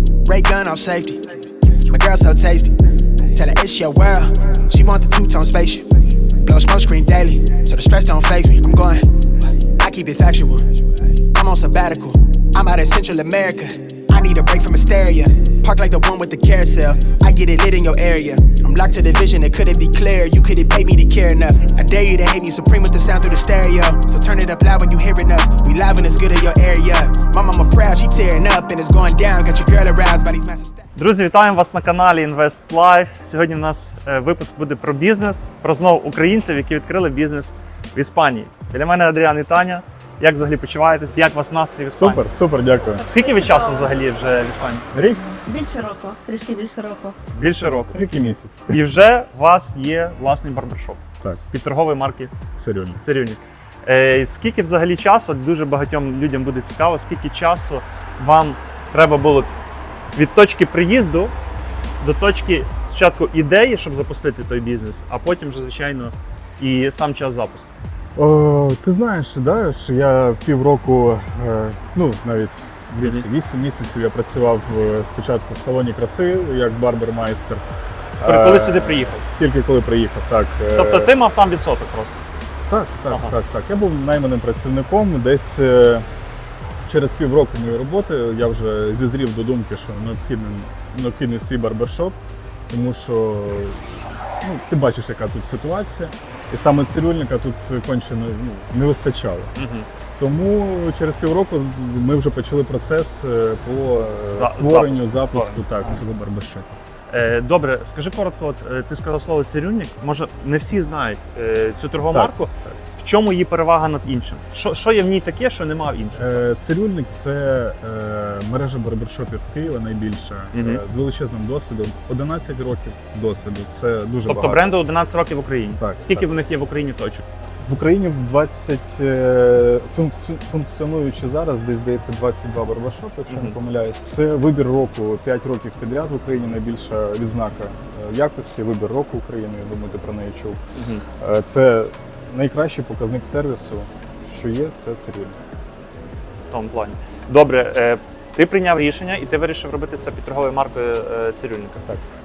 Ray gun off safety. My girl so tasty. Tell her it's your world. She want the two tone spaceship. Blow smoke screen daily, so the stress don't phase me. I'm going. I keep it factual. I'm on sabbatical. I'm out of Central America. I need a break from hysteria. Park like the one with the carousel. I get it lit in your area. I'm locked to the vision, it couldn't be clear. You couldn't pay me to care enough. I dare you to hate me supreme with the sound through the stereo. So turn it up loud when you hearing us. We live and it's good in your area. My mama proud, she tearing up and it's going down. Got your girl aroused by these massive stats. Друзі, вітаємо вас на каналі Invest Life. Сьогодні у нас е, випуск буде про бізнес, про знову українців, які відкрили бізнес в Іспанії. Біля мене Адріан і Таня. Як взагалі почуваєтесь? Як у вас настрій в Іспанії? Супер, супер, дякую. Скільки ви часу взагалі вже в Іспанії? Рік, Більше року, трішки більше року. Більше року. рік і місяць. І вже у вас є власний барбершоп Так, під торгової марки серйозно. Цирюнік. Е, скільки взагалі часу, дуже багатьом людям буде цікаво, скільки часу вам треба було від точки приїзду до точки спочатку ідеї, щоб запустити той бізнес, а потім вже, звичайно, і сам час запуску. О, ти знаєш, да, що я півроку, е, ну навіть більше Мгм. 8 місяців я працював е, спочатку в салоні краси як барбермайстер. Коли Е, сюди приїхав. Тільки коли приїхав, так. Тобто ти мав там відсоток просто. Так, так, Ага. так, так. Я був найманим працівником. Десь через півроку моєї роботи я вже зізрів до думки, що необхідний, необхідний свій барбершоп, тому що ну, ти бачиш, яка тут ситуація, і саме цирюльника тут конче не, ну, не вистачало. Угу. Тому через півроку ми вже почали процес е, по е, За- створенню, запуск, запуску так, цього барбершопу. Е, добре, скажи коротко, от, ти сказав слово цирюльник. Може, не всі знають цю торгову марку. В чому її перевага над іншим? Що, що є в ній таке, що нема в інших? Е, Цирюльник це е, мережа барбершопів Києва найбільша Мгм. е, з величезним досвідом. 11 років досвіду. Це дуже Тобто багато. бренду 11 років в Україні. Так, Скільки так. в них є в Україні точок? В Україні в 20 е, функціонуючи зараз, десь здається 22 барбершопи, якщо Мгм. не помиляюсь. Це вибір року 5 років підряд в Україні. Найбільша відзнака е, якості. Вибір року України. Я думаю, ти про неї чув. Е, Це найкращий показник сервісу, що є, це цирюльник. В тому плані. Добре, е, ти прийняв рішення і ти вирішив робити це під торговою маркою е, цирюльника. Так.